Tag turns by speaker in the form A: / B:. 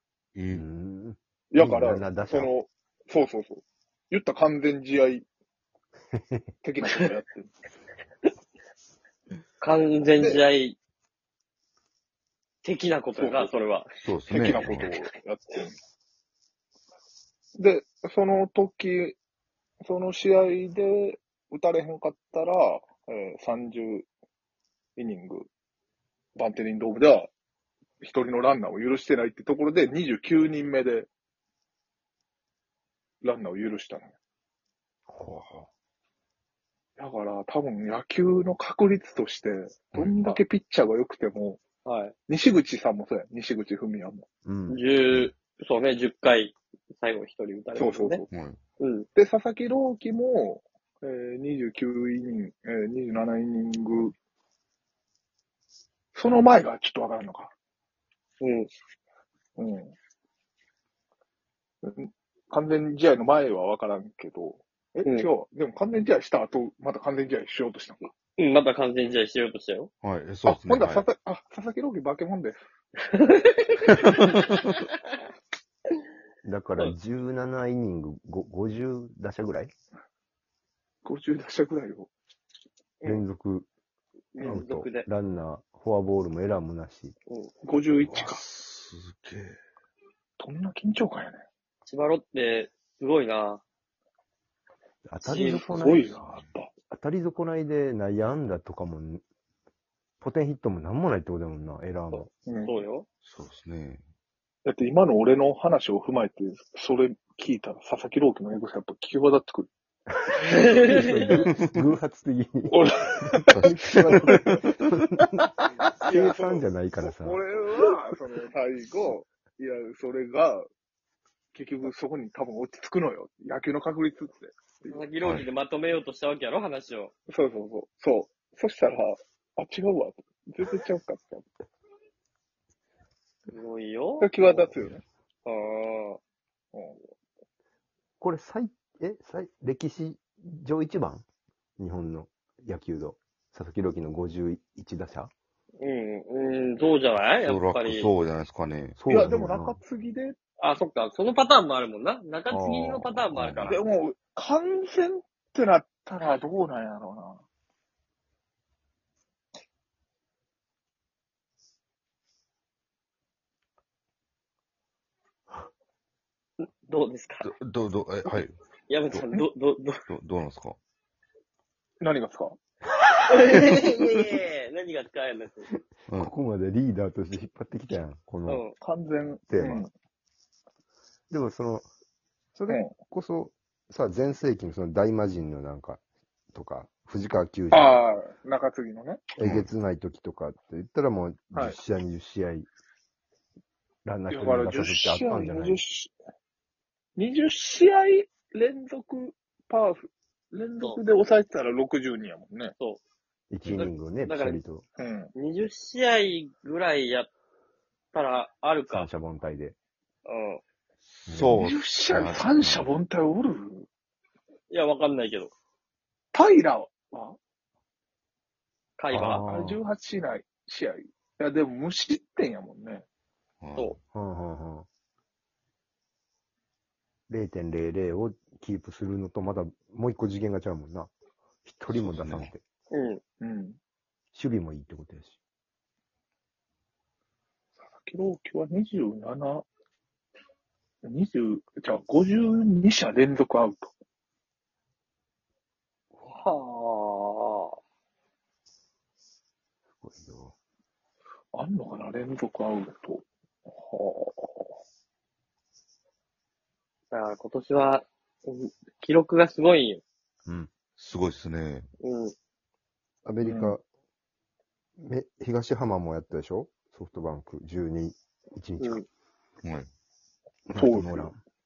A: え
B: う
A: ー
B: ん。
C: る。だから、
B: ら、打者
C: その、そうそうそう。言った完全試合的なことやってる。
D: 完全試合的なことや
C: そ
D: な、
C: う
D: それは。
A: そうですね。
C: 的なことをやってる。 で、その時、その試合で打たれへんかったら、えー30イニング、バンテリンドームでは、一人のランナーを許してないってところで、29人目で、ランナーを許したのよ。
B: ほうほ
C: だから、多分野球の確率として、どんだけピッチャーが良くても、
D: はい。
C: 西口さんもそうや、西口文也も。
B: ううん。
D: 10、そうね、10回、最後一人打たれる、
C: そう
D: ね。
C: そうそう。
A: はい。
D: うん。
C: で、佐々木朗希も、えー、29イニング、えー、27イニング、その前がちょっとわからんのか。
D: うん。
C: うん。うん完全試合の前はわからんけど、え、
D: うん
C: 違うわ。でも完全試合した後、また完全試合しようとしたのか。
D: うん、また完全試合しようとしたよ。
A: はい。えそうですね。
C: あ、ほんだ
A: は
C: ら
A: い
C: 佐々、あ、佐々木朗希化け物です。
B: だから17イニングご50打者ぐらい
C: 50打者ぐらいを。
D: うん
B: 連続アウ
D: 連
B: ト
D: 続で、。
B: ランナー、フォアボールもエラーもなし。
D: うん。
C: 51
A: うわ
C: か。
A: すげえ。
C: どんな緊張感やね。
D: 千葉ロッテ、すごいな。
B: 当たりの
C: す
B: そうな
C: ごいな、やっぱ。
B: たり損ないで内野安打とかも、ポテンヒットもなんもないってことだもんな、エラーも。
C: うん
D: そうよ。
A: そうですね。
C: だって今の俺の話を踏まえて、それ聞いたら佐々木朗希のエグさやっぱ聞き渡ってくる。
B: 偶発的に。
C: 俺、
B: 計算じゃないからさ。
C: 俺は、その最後、いや、それが、結局そこに多分落ち着くのよ。野球の確率って。
D: 佐々木朗希でまとめようとしたわけやろ、話を。
C: そうそうそう。そう。そしたら、あ、違うわ。全然ちゃうかって。
D: すごいよ。
C: それ際立つよね。
D: ああ。
C: う
B: これ最、え、最、歴史上一番日本の野球道。佐々木朗希の51打者
D: うん、うん、そうじゃないやっぱり。
A: そうじゃないですかね。
B: そ
C: ん。
B: う
C: い
B: だ
C: や、
B: よ
C: でも
B: な
C: 中継ぎで、
D: あ、そっか。そのパターンもあるもんな。中継ぎのパターンもあるか
A: は
D: ら
C: で。も、完全ってなったらどうなんやろ
D: どうですか
A: ど、ど、どえ、はい。
D: 山田さん、ど、ど、ど、
A: ど、どうなんですか
C: うな。何がですか
D: いやいやいや何が使えるんです
A: うん
B: ここまでリーダーとして引っ張ってきたやん。こ
D: う
B: の、
D: ん。
C: 完全。
B: テーマ
C: うん。
B: でもその、そ
C: うん
B: れこそ、さ、前世紀のその大魔神のなんか、とか、藤川球児
C: ああ、中継ぎのね。
B: えげつない時とかって言ったらもう、
C: はい
B: 10試合、20試合、ランナー
C: いや
B: 一
C: だから
B: 人出
C: 10
B: させ
C: 試
B: てあっ
C: 合、
B: たんじゃな
C: 20
B: い
C: 試合、20試合連続パーフ、連続で抑えてたら60人やもんね。
B: 一イニングをね、
D: だ
B: ぴし
D: から
B: ゃりと
C: うん。
D: 20試合ぐらいやったらあるか
B: 三。者凡退で。
D: うん。
A: そう。
C: 20試合、三者凡退おる
D: いや、わかんないけど。
C: 平は
D: 海馬。
B: あー
C: ?18 試合、試合。いや、でも無失点やもんね。
D: そ
B: うんうんうん0.00をキープするのと、まだもう一個次元がちゃうもんな。一人も出さなくて、
D: う。
C: う
D: うん。
C: ん。
B: 守備もいいってことやし。
C: 佐々木朗希は27、20、じゃあ52者連続アウト。
D: はあ。
B: すごいよ。
C: あんのかな連続アウト。は
D: だから今年は、うん記録がすごいんよ。
A: うん。すごいですね。
D: うん。
B: アメリカ、
C: う
B: め東浜もやったでしょソフトバンク12、1日
D: う
B: 間
D: ん。
A: はい。
C: あ。そ
B: ノ
C: うです
B: ーラ
C: よ